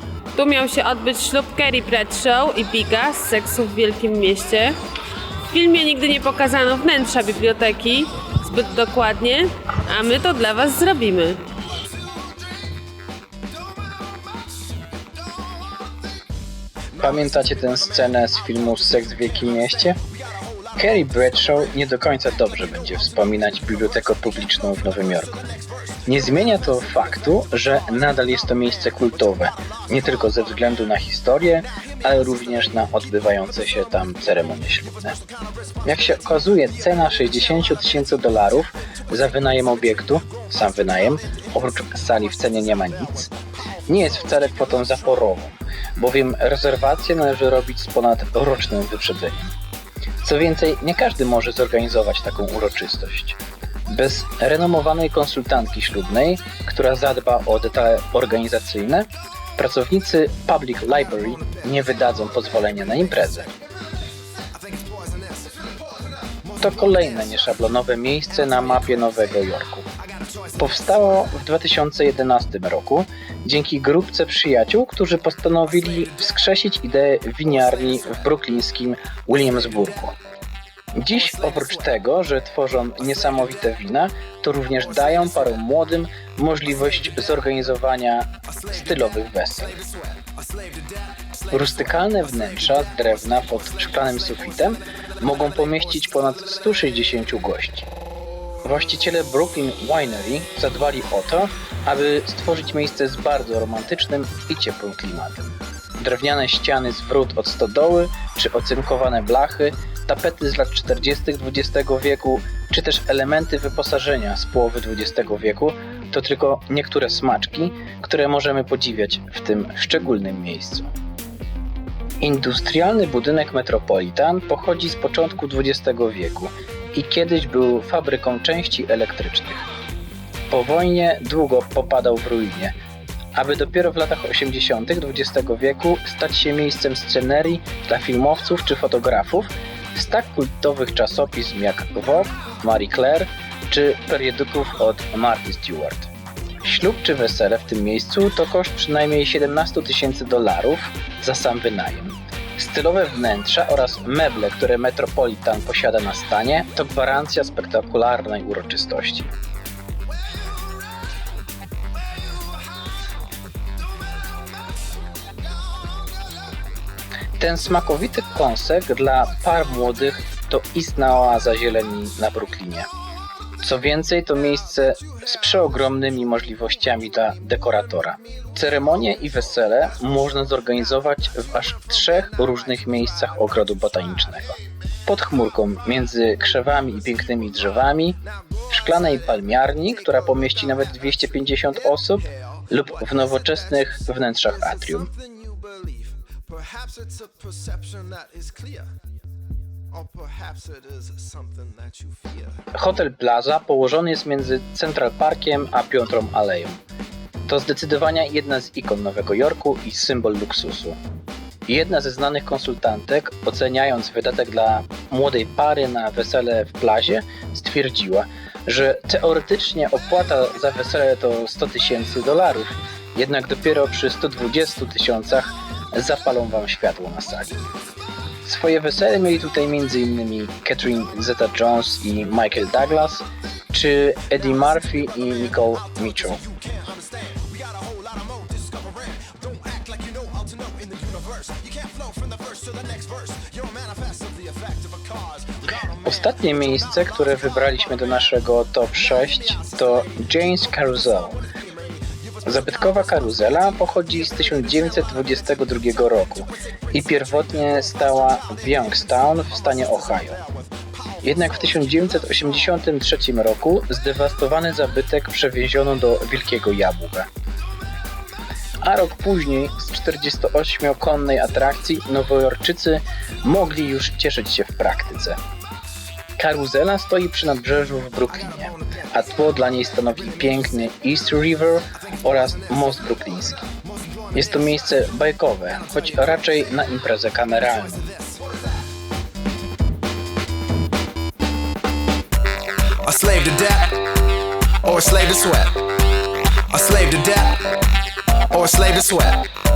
Tu miał się odbyć ślub Kerry Bradshaw i Biga z seksu w Wielkim Mieście. W filmie nigdy nie pokazano wnętrza biblioteki zbyt dokładnie, a my to dla Was zrobimy. Pamiętacie tę scenę z filmu Seks w Wielkim Mieście? Carrie Bradshaw nie do końca dobrze będzie wspominać bibliotekę publiczną w Nowym Jorku. Nie zmienia to faktu, że nadal jest to miejsce kultowe, nie tylko ze względu na historię, ale również na odbywające się tam ceremonie ślubne. Jak się okazuje, cena 60 tysięcy dolarów za wynajem obiektu, sam wynajem, oprócz sali w cenie nie ma nic, nie jest wcale kwotą zaporową, bowiem rezerwacje należy robić z ponad rocznym wyprzedzeniem. Co więcej, nie każdy może zorganizować taką uroczystość. Bez renomowanej konsultantki ślubnej, która zadba o detale organizacyjne, pracownicy Public Library nie wydadzą pozwolenia na imprezę. To kolejne nieszablonowe miejsce na mapie Nowego Jorku. Powstało w 2011 roku dzięki grupce przyjaciół, którzy postanowili wskrzesić ideę winiarni w bruklińskim Williamsburgu. Dziś oprócz tego, że tworzą niesamowite wina, to również dają parom młodym możliwość zorganizowania stylowych wesel. Rustykalne wnętrza z drewna pod szklanym sufitem mogą pomieścić ponad 160 gości. Właściciele Brooklyn Winery zadbali o to, aby stworzyć miejsce z bardzo romantycznym i ciepłym klimatem. Drewniane ściany z wrót od stodoły, czy ocynkowane blachy, tapety z lat 40. XX wieku, czy też elementy wyposażenia z połowy XX wieku to tylko niektóre smaczki, które możemy podziwiać w tym szczególnym miejscu. Industrialny budynek Metropolitan pochodzi z początku XX wieku i kiedyś był fabryką części elektrycznych. Po wojnie długo popadał w ruinie, aby dopiero w latach 80. XX wieku stać się miejscem scenerii dla filmowców czy fotografów z tak kultowych czasopism jak Vogue, Marie Claire czy periodyków od Martha Stewart. Ślub czy wesele w tym miejscu to koszt przynajmniej 17 tysięcy dolarów za sam wynajem. Stylowe wnętrza oraz meble, które Metropolitan posiada na stanie, to gwarancja spektakularnej uroczystości. Ten smakowity kąsek dla par młodych to istna oaza zieleni na Brooklynie. Co więcej, to miejsce z przeogromnymi możliwościami dla dekoratora. Ceremonie i wesele można zorganizować w aż trzech różnych miejscach ogrodu botanicznego. Pod chmurką między krzewami i pięknymi drzewami, w szklanej palmiarni, która pomieści nawet 250 osób, lub w nowoczesnych wnętrzach atrium. Perhaps it's a perception that is clear. Hotel Plaza położony jest między Central Parkiem a Piątrą Aleją. To zdecydowanie jedna z ikon Nowego Jorku i symbol luksusu. Jedna ze znanych konsultantek, oceniając wydatek dla młodej pary na wesele w plazie, stwierdziła, że teoretycznie opłata za wesele to 100 tysięcy dolarów, jednak dopiero przy 120 tysiącach zapalą wam światło na sali. Swoje wesele mieli tutaj m.in. Catherine Zeta-Jones i Michael Douglas, czy Eddie Murphy i Nicole Mitchell. Ostatnie miejsce, które wybraliśmy do naszego top 6 to James Carousel. Zabytkowa karuzela pochodzi z 1922 roku i pierwotnie stała w Youngstown w stanie Ohio. Jednak w 1983 roku zdewastowany zabytek przewieziono do Wielkiego Jabłka. A rok później z 48-konnej atrakcji nowojorczycy mogli już cieszyć się w praktyce. Karuzela stoi przy nabrzeżu w Brooklynie, a tło dla niej stanowi piękny East River oraz most brookliński. Jest to miejsce bajkowe, choć raczej na imprezę kameralną. A slave to debt or a slave to sweat. a slave to death, or a slave to sweat.